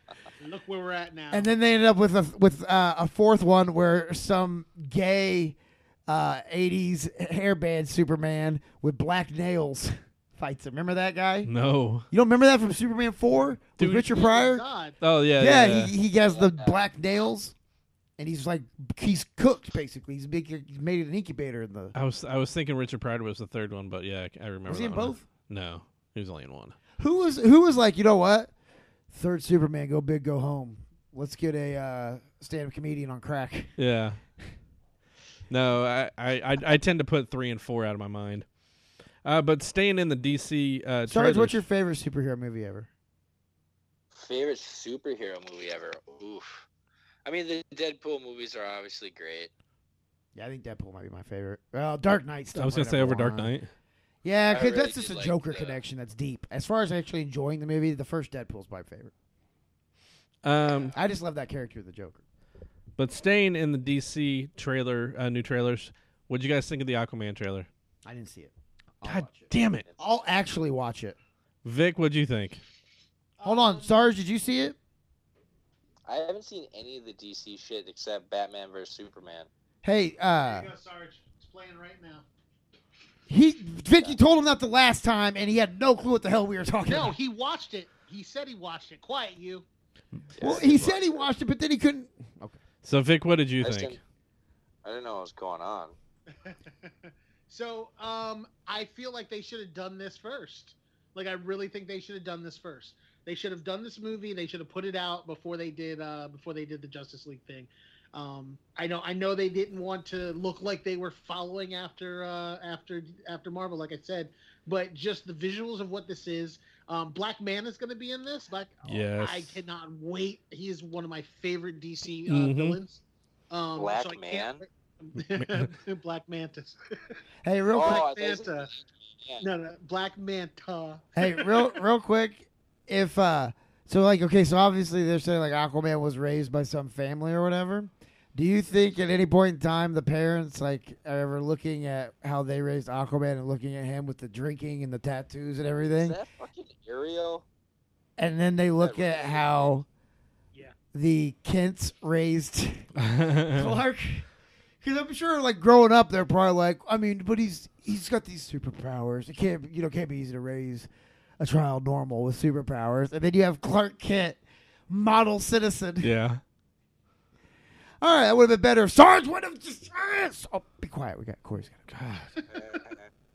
Look where we're at now. and then they ended up with a with uh, a fourth one where some gay uh, '80s hairband Superman with black nails fights him. Remember that guy? no. You don't remember that from Superman four with Mm. Dude. Richard Oh, Pryor? God, Oh yeah. yeah, Yeah. yeah. He, he has the black nails, and he's like he's cooked basically. He's big, he's made it an incubator in the. I was I was thinking Richard Pryor was the third one, but yeah, I- I remember. Was he that in one. both? No, he was only in one. Who was who was like you know what? Third Superman, go big, go home. Let's get a uh, stand-up comedian on crack. Yeah. No, I, I, I, I tend to put three and four out of my mind. Uh, but staying in the DC. Uh, Sarge, what's trailers- your favorite superhero movie ever? Favorite superhero movie ever? Oof. I mean, the Deadpool movies are obviously great. Yeah, I think Deadpool might be my favorite. Well, Dark Knight. I was gonna say over Dark Knight. Yeah, I 'cause really that's just a did like Joker the- connection that's deep. As far as actually enjoying the movie, the first Deadpool's my favorite. Um, I just love that character, of the Joker. but staying in the DC trailer, uh, new trailers. What'd you guys think of the Aquaman trailer? I didn't see it. I'll God watch it. damn it, I'll actually watch it. Vic. What'd you think? Hold on, Sarge, did you see it? I haven't seen any of the DC shit except Batman versus Superman. Hey, uh, There you go, Sarge. It's playing right now. he Vicky told him that the last time, and he had no clue what the hell we were talking No, about. he watched it. He said he watched it. Quiet you. Well, he said he watched it, but then he couldn't. Okay. So Vic, what did you I just think? didn't- I didn't know what was going on. so um I feel like they should have done this first. Like I really think they should have done this first. They should have done this movie. They should have put it out before they did uh before they did the Justice League thing. Um I know I know they didn't want to look like they were following after uh after after Marvel like I said, but just the visuals of what this is. Um Black Man is going to be in this. Like oh, Yes. I cannot wait. He is one of my favorite DC uh, Mhm. villains. Um Black so I can't Man? Black Mantis. Hey, real Oh, quick. I thought you said Santa. Batman. No, no, Black Manta. hey, real real quick, if uh so like okay, so obviously they're saying like Aquaman was raised by some family or whatever. Do you think at any point in time the parents like are ever looking at how they raised Aquaman and looking at him with the drinking and the tattoos and Is everything? that fucking Ariel? And then they look at that really- how Yeah. the Kents raised Clark. Because I'm sure, like growing up, they're probably like, I mean, but he's he's got these superpowers. It can't, you know, can't be easy to raise a child normal with superpowers. And then you have Clark Kent, model citizen. yeah. All right, that would have been better. if Sarge would have just. Oh, be quiet. We got Corey's got.